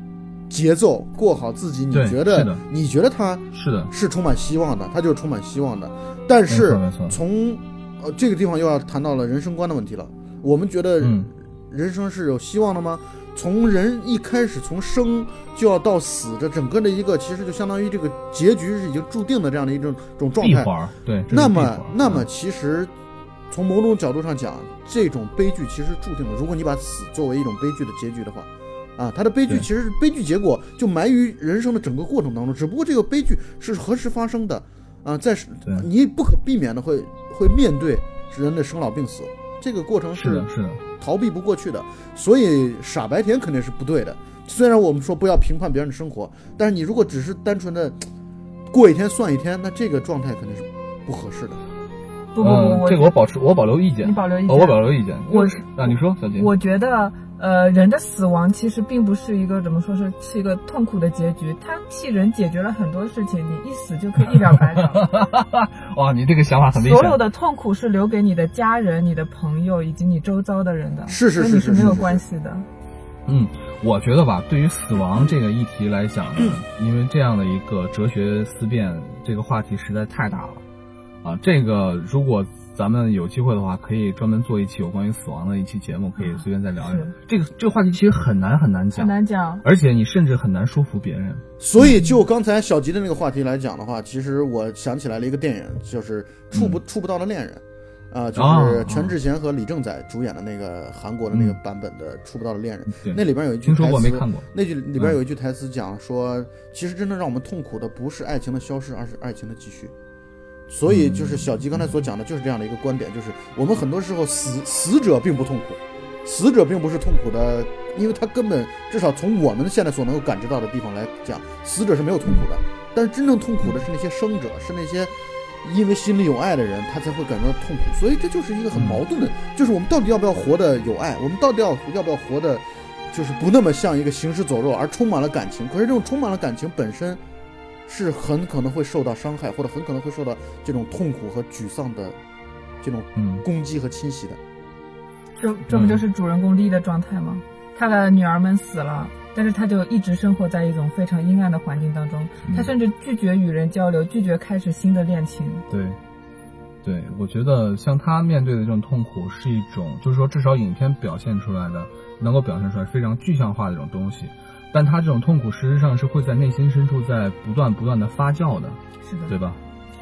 节奏，过好自己，你觉得你觉得他是的，是充满希望的，他就是充满希望的。但是从呃这个地方又要谈到了人生观的问题了。我们觉得嗯人生是有希望的吗？从人一开始从生就要到死，这整个的一个其实就相当于这个结局是已经注定的这样的一种种状态。对。那么那么嗯其实从某种角度上讲，这种悲剧其实注定了。如果你把死作为一种悲剧的结局的话，啊，它的悲剧其实是悲剧结果就埋于人生的整个过程当中，只不过这个悲剧是何时发生的啊，在对你不可避免的会会面对人的生老病死，这个过程是的，是的，逃避不过去的。所以傻白甜肯定是不对的。虽然我们说不要评判别人的生活，但是你如果只是单纯的过一天算一天，那这个状态肯定是不合适的。不不不，这个我保持，我保留意见你。保留意见，哦，我保留意见。我是啊，你说，小杰。我觉得，呃，人的死亡其实并不是一个怎么说是是一个痛苦的结局，它替人解决了很多事情，你一死就可以一了百了。哇，你这个想法很危险。所有的痛苦是留给你的家人、你的朋友以及你周遭的人的，是是跟你没有是是是关系的。嗯，我觉得吧，对于死亡这个议题来讲呢，因为这样的一个哲学思辨，这个话题实在太大了，啊，这个如果咱们有机会的话，可以专门做一期有关于死亡的一期节目，可以随便再聊一聊。这个这个话题其实很难很难讲。很，难讲，而且你甚至很难说服别人。所以就刚才小吉的那个话题来讲的话，其实我想起来了一个电影，就是《触不、触不到的恋人》，啊、就哦是全智贤和李正宰主演的那个韩国的那个嗯。版本的《触不到的恋人》对，那里边有一句听说台词，过没看过？那句里边有一句台词讲说，其实真正让我们痛苦的不是爱情的消失，而是爱情的继续。所以就是小吉刚才所讲的，就是这样的一个观点，就是我们很多时候死死者并不痛苦，死者并不是痛苦的，因为他根本至少从我们现在所能够感知到的地方来讲，死者是没有痛苦的。但是真正痛苦的是那些生者，是那些因为心里有爱的人，他才会感觉到痛苦。所以这就是一个很矛盾的，就是我们到底要不要活得有爱，我们到底要要不要活得就是不那么像一个行尸走肉，而充满了感情。可是这种充满了感情本身，是很可能会受到伤害，或者很可能会受到这种痛苦和沮丧的这种嗯攻击和侵袭的。这这不就是主人公丽的状态吗？他的女儿们死了，但是他就一直生活在一种非常阴暗的环境当中。嗯他甚至拒绝与人交流，拒绝开始新的恋情。对，对，我觉得像他面对的这种痛苦是一种，就是说至少影片表现出来的，能够表现出来非常具象化的一种东西。但他这种痛苦实质上是会在内心深处在不断不断的发酵的，是的，对吧？